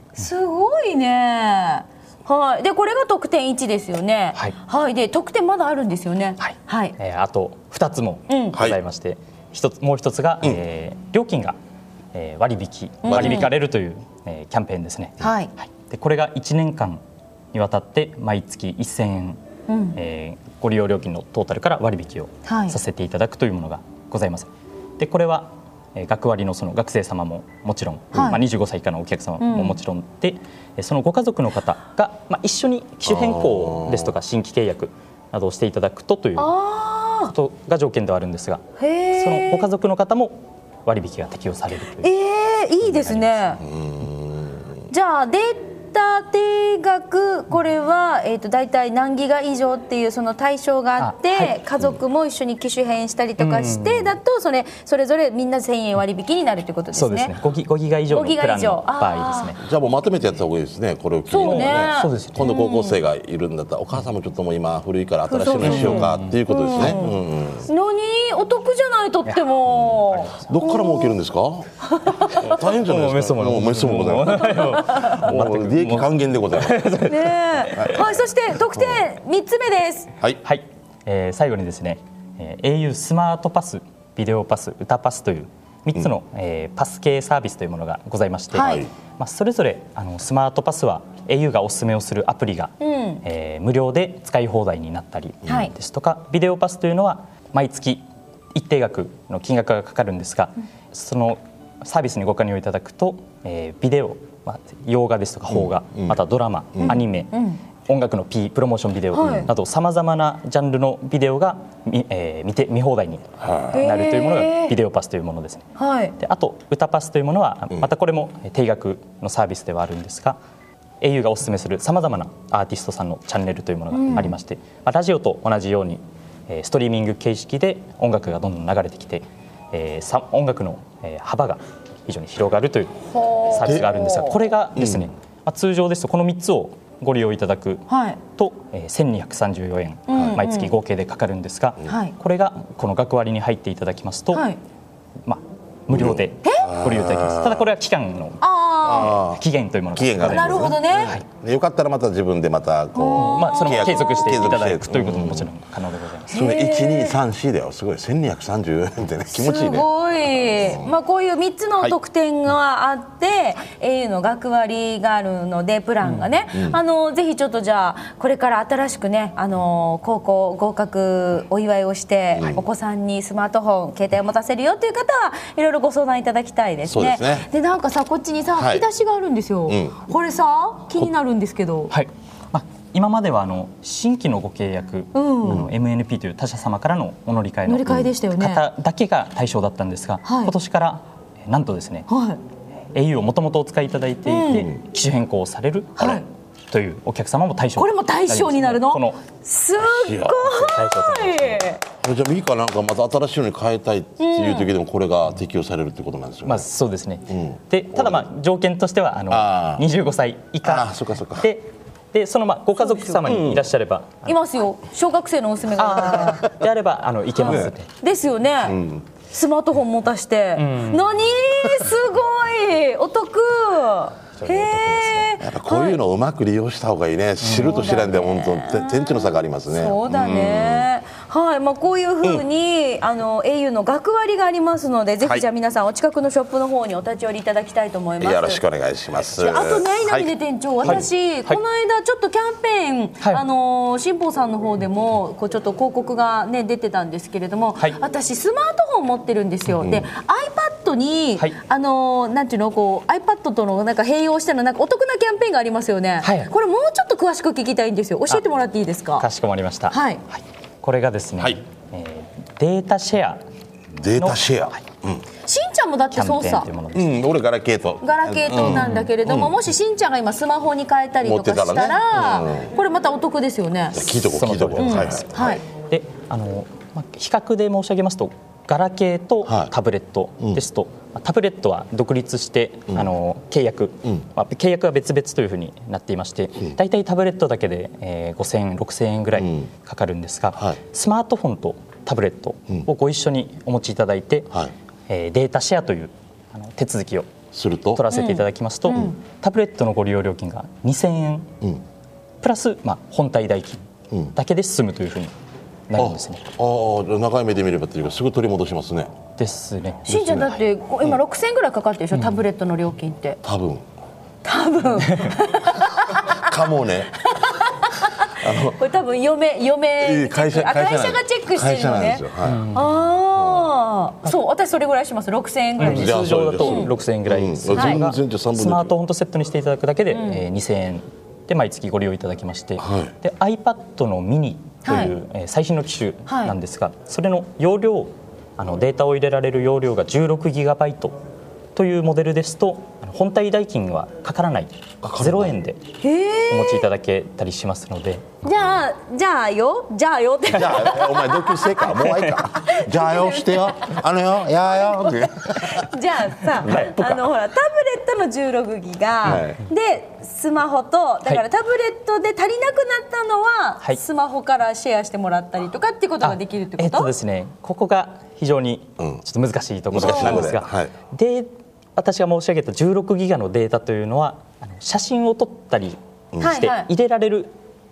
すごいね。はい、で、これが得点1ですよね。はいで、得点まだあるんですよね。はいはい。えーあと2つもうんございまして、一つもう一つが、えー料金が、えー割引割引かれるという、えーキャンペーンですね、はいでこれが1年間にわたって毎月1000円、えーご利用料金のトータルから割引をはいさせていただくというものがございます。でこれはえー学割のその学生様ももちろん、はいまあ、25歳以下のお客様ももちろんで、えーそのご家族の方が、まあ、一緒に機種変更ですとか新規契約などをしていただくとというあことが条件ではあるんですが、あ。へえ。そのご家族の方も割引が適用されるという。ええいいですね。じゃあ、データ定額、これは、えっ、と、大体何ギガ以上っていう、その対象があって。あはい家族も一緒に機種変したりとかして、だと、それ、それぞれみんな1000円割引になるということですそうですねね。。 5ギ ,5 ギガ以上の5プギガラ以ン上の場合ですね。じゃあもうまとめてやった方がいいですねこれを機にそうねそうですね今度高校生がいるんだったらお母さんもちょっともう今古いから新しいのにしようかっていうことですね、うんうんのに、お得じゃないとっても。どこから儲けるんですか。大変じゃないですか。もうめっそうもないもうめっそうもございます。もう利益還元でござい ます。ねえ、はい、そして得点三つ目です。はい。はい、えー最後にですね、えー au スマートパスビデオパス歌パスという3つの、えーパス系サービスというものがございまして、はいまあ、それぞれあのスマートパスは au がおすすめをするアプリが、えー無料で使い放題になったりはいですとか、ビデオパスというのは毎月一定額の金額がかかるんですが、そのサービスにご加入いただくと、えービデオまあ、洋画ですとか邦画、あとはドラマ、アニメ、音楽の P プロモーションビデオはいなどさまざまなジャンルのビデオが見,、えー見て見放題になるというものへがービデオパスというものですね。はいであと歌パスというものはまたこれも定額のサービスではあるんですが au がおすすめするさまざまなアーティストさんのチャンネルというものがありまして、まあラジオと同じようにえーストリーミング形式で音楽がどんどん流れてきて、えーさ音楽のえー幅が非常に広がるというサービスがあるんですがこれがですね、まあ通常ですとこの3つをご利用いただくはいと、えー、1234円、毎月合計でかかるんですが、はいこれがこの額割に入っていただきますと、はいまあ、無料でご利用いただきますただこれは期間のああ期限というもの期限がああるなるほどね、あよかったらまた自分でまたこまあ、そのまま契継約続していた継だ続くしてということももちろん可能でございますうそれ1234だよすごい1234円ってね気持ちいいすねごい、まあ、こういう3つの特典があって、au の学割があるのでプランがね、あのぜひちょっとじゃあこれから新しくねあの高校合格お祝いをして、お子さんにスマートフォン携帯を持たせるよという方はいろいろご相談いただきたいですねそうですねなんかさこっちにさはい引き出しがあるんですよ、うんこれさ気になるんですけどはいまあ、今まではあの新規のご契約、うんあの MNP という他社様からのお乗り換えの乗り換えでしたよね方だけが対象だったんですが、はい今年からえーなんとですね、はい au をもともとお使いいただいていて、機種変更をされる、はいというお客様も対象これも対象になるのこのすっごい対象となりますじゃあミカなんかまた新しいのに変えたいっていう時でもこれが適用されるってことなんですよね、まあ、そうですね、でただ、まあ、条件としてはあのあー25歳以あー下そっかそっかででその、まあ、ご家族様にいらっしゃれば、いますよ小学生の娘がいるからあーであればあのいけますねですよね、スマートフォン持たして、何す ごいお得へえやっぱこういうのをうまく利用した方がいいね、知ると知らんで本当て天地の差がありますねそうだね、はいまあ、こういうふうに、あの au の学割がありますのでぜはひいじゃあ皆さんお近くのショップの方にお立ち寄りいただきたいと思いますよろしくお願いしますであとね稲峰はい店長、私、この間ちょっとキャンペーン、はいあのー新報さんの方でもこうちょっと広告がね出てたんですけれども、はい私スマートフォン持ってるんですよ、で iPad に、はいあのーなんていうのこう iPad とのなんか併用したのなんかお得なキャンペーンがありますよね、はいこれもうちょっと詳しく聞きたいんですよ教えてもらっていいですかかしこまりました、はいこれがですね、はいえーデータシェアデータシェア、しんちゃんもだっキてャ操ンペーン作というものです、うん俺ガラケーとガラケーとなんだけれども、もししんちゃんが今スマホに変えたりとかしたら持ってたらこれまたお得ですよね。聞いとこうその聞いとこう、通りはいですはいであの、まあ、比較で申し上げますとガラケーとはいタブレットですと、まあタブレットは独立して、あの契約、まあ、契約は別々というふうになっていまして、大体タブレットだけで、えー、5000円6000円ぐらいかかるんですが、はいスマートフォンとタブレットをご一緒にお持ちいただいて、はいえーデータシェアというあの手続きをすると取らせていただきますと、タブレットのご利用料金が2000円、プラス、まあ、本体代金だけで済むというふうになるんですね。ああ長い目で見ればっていうかすぐ取り戻しますねですね。しんちゃんだってこう今6000円ぐらいかかってるでしょ、タブレットの料金って多分多分 かも ねこれ多分嫁い嫁い会社あ会社なんがチェックしてるの会社なねんですよ、はい ああそう私それぐらいします6000円ぐらいうんでじすゃあ通常だとそうです6000円ぐらいですうんが、全然じゃあ三分の一スマートフォンとセットにしていただくだけで、えー2000円で毎月ご利用いただきまして、はいで iPad のミニという、えー最新の機種なんですが、それの容量あのデータを入れられる容量が 16GB というモデルですとあの本体代金はかからない0円でお持ちいただけたりしますので。じゃあじゃあよじゃあよってじゃあお前独立してかもうあいかじゃあよしてよあのよやあよってじゃあさ、あのほらタブレットの16ギガ、はいでスマホとだかはらいタブレットで足りなくなったのは、はいスマホからシェアしてもらったりとかっていうことができるってこと？えっとですね、ここが非常にちょっと難しいところ難しいとこなんろでですが、はいで私が申し上げた16ギガのデータというのはあの写真を撮ったりしてはいはい入れられる